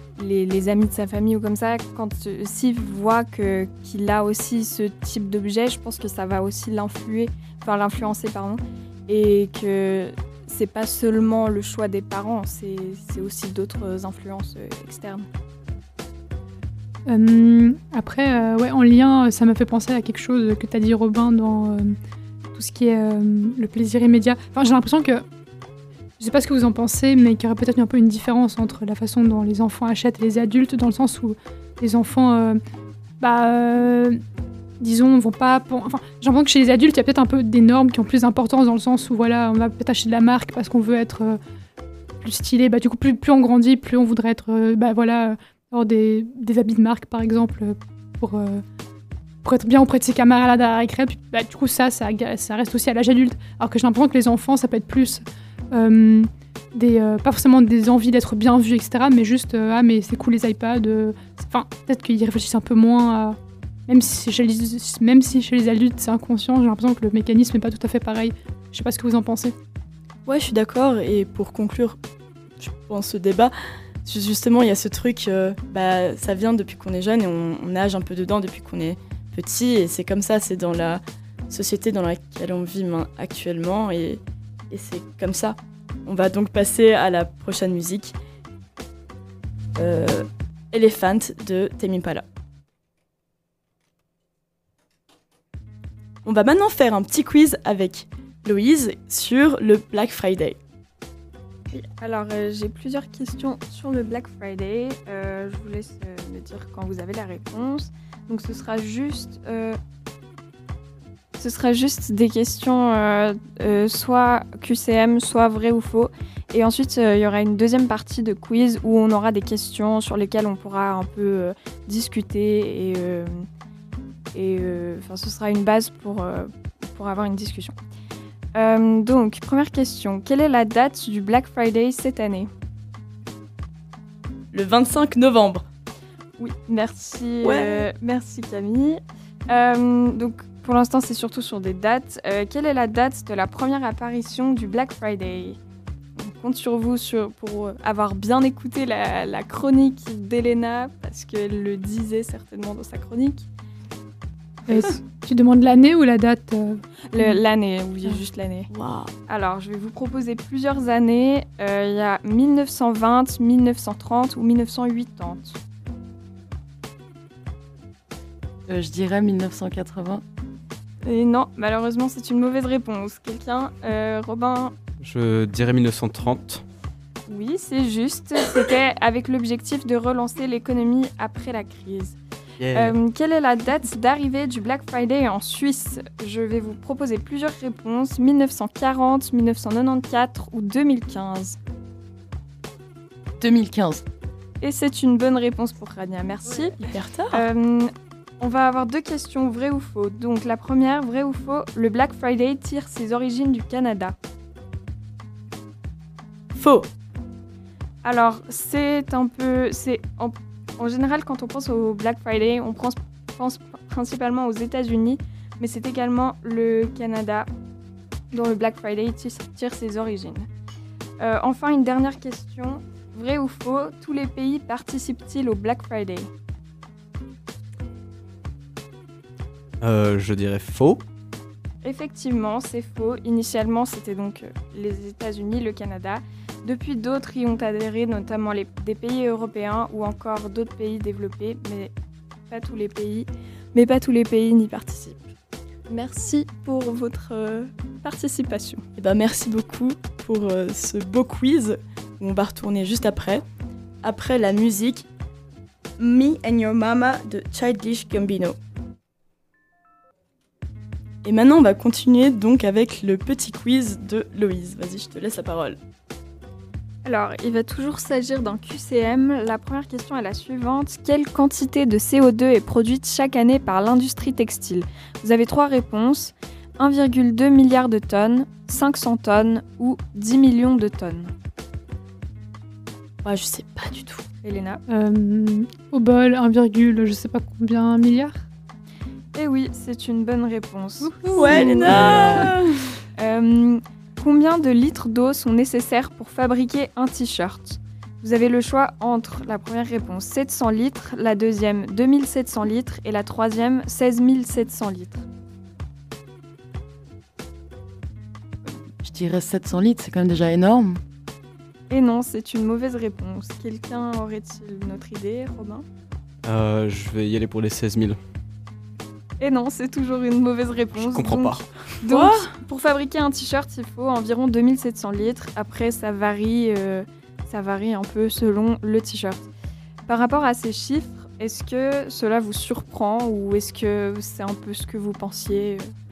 les, les, amis de sa famille ou comme ça, quand s'il voit qu'il a aussi ce type d'objet, je pense que ça va aussi l'influer, enfin l'influencer pardon, et que c'est pas seulement le choix des parents, c'est aussi d'autres influences euh, externes. Euh, après, euh, ouais, en lien, ça m'a fait penser à quelque chose que tu as dit, Robin, dans tout ce qui est le plaisir immédiat. Enfin, j'ai l'impression que, je sais pas ce que vous en pensez, mais qu'il y aurait peut-être un peu une différence entre la façon dont les enfants achètent et les adultes, dans le sens où les enfants, bah, disons, vont pas. Enfin, l'impression que chez les adultes, il y a peut-être un peu des normes qui ont plus d'importance, dans le sens où, voilà, on va peut-être acheter de la marque parce qu'on veut être euh, plus stylé. Bah, du coup, plus, plus on grandit, plus on voudrait être, euh, bah, voilà avoir des, des habits de marque, par exemple, pour, euh, pour être bien auprès de ses camarades à la récré. Bah, du coup, ça, ça, reste aussi à l'âge adulte. Alors que j'ai l'impression que les enfants, ça peut être plus des, pas forcément des envies d'être bien vus, etc., mais juste, ah, mais c'est cool les iPads. Enfin, peut-être qu'ils réfléchissent un peu moins à... Même si, chez les, adultes, c'est inconscient, j'ai l'impression que le mécanisme n'est pas tout à fait pareil. Je sais pas ce que vous en pensez. Ouais, je suis d'accord. Et pour conclure, je pense ce débat, ju- justement, il y a ce truc, euh, bah, ça vient depuis qu'on est jeune et on, on nage un peu dedans depuis qu'on est petit. Et c'est comme ça, c'est dans la société dans laquelle on vit actuellement. Et, et c'est comme ça. On va donc passer à la prochaine musique. Euh, Elephant de Tame Impala. On va maintenant faire un petit quiz avec Louise sur le Black Friday. Oui, alors euh, j'ai plusieurs questions sur le Black Friday. Euh, je vous laisse euh, me dire quand vous avez la réponse. Donc ce sera juste, ce sera juste des questions soit QCM, soit vrai ou faux. Et ensuite il y aura une deuxième partie de quiz où on aura des questions sur lesquelles on pourra un peu discuter et, et euh, enfin ce sera une base pour, euh, pour avoir une discussion. Euh, donc, première question. Quelle est la date du Black Friday cette année? Le 25 novembre. Oui, merci, Ouais. euh, merci Camille. Euh, donc, pour l'instant, c'est surtout sur des dates. Euh, quelle est la date de la première apparition du Black Friday? On compte sur vous sur- pour avoir bien écouté la, la chronique d'Elena, parce qu'elle le disait certainement dans sa chronique. Euh, tu demandes l'année ou la date euh, L'année, oui, juste l'année. Alors, je vais vous proposer plusieurs années. Euh, Il y a 1920, 1930 ou 1980. Euh, je dirais 1980. Et non, malheureusement, c'est une mauvaise réponse. Quelqu'un euh, Robin? Je dirais 1930. Oui, c'est juste. C'était avec l'objectif de relancer l'économie après la crise. Yeah. Euh, quelle est la date d'arrivée du Black Friday en Suisse? Je vais vous proposer plusieurs réponses. 1940, 1994 ou 2015. 2015. Et c'est une bonne réponse pour Rania, merci. Hyper tard. Euh, on va avoir deux questions, vrai ou faux. Donc la première, vrai ou faux, le Black Friday tire ses origines du Canada. Faux. Alors c'est un peu, c'est en, général quand on pense au Black Friday, on pense, pense principalement aux États-Unis, mais c'est également le Canada dont le Black Friday tire, tire ses origines. Euh, enfin une dernière question, vrai ou faux, tous les pays participent-ils au Black Friday? Euh, je dirais faux. Effectivement, c'est faux. Initialement, c'était donc euh, les États-Unis, le Canada. Depuis, d'autres y ont adhéré, notamment des pays européens ou encore d'autres pays développés, mais pas tous les pays. Mais pas tous les pays n'y participent. Merci pour votre euh, participation. Eh ben, merci beaucoup pour euh, ce beau quiz. On va retourner juste après. Après la musique Me and Your Mama de Childish Gambino. Et maintenant, on va continuer donc avec le petit quiz de Loïse. Vas-y, je te laisse la parole. Alors, il va toujours s'agir d'un QCM. La première question est la suivante. Quelle quantité de CO2 est produite chaque année par l'industrie textile? Vous avez trois réponses. 1,2 milliard de tonnes, 500 tonnes ou 10 millions de tonnes. Ouais, je sais pas du tout. Elena euh, Au bol, 1, je sais pas combien, milliard Eh oui, c'est une bonne réponse. Ouais, Léna Euh, combien de litres d'eau sont nécessaires pour fabriquer un t-shirt Vous avez le choix entre la première réponse 700 litres, la deuxième 2700 litres et la troisième 16 700 litres. Je dirais 700 litres, c'est quand même déjà énorme. Et non, c'est une mauvaise réponse. Quelqu'un aurait-il une autre idée, Robin? Euh, je vais y aller pour les 16 000. Et non, c'est toujours une mauvaise réponse. Je comprends Donc- pas. Donc, pour fabriquer un t-shirt, il faut environ 2700 litres. Après, ça varie, euh, ça varie un peu selon le t-shirt. Par rapport à ces chiffres, est-ce que cela vous surprend ou est-ce que c'est un peu ce que vous pensiez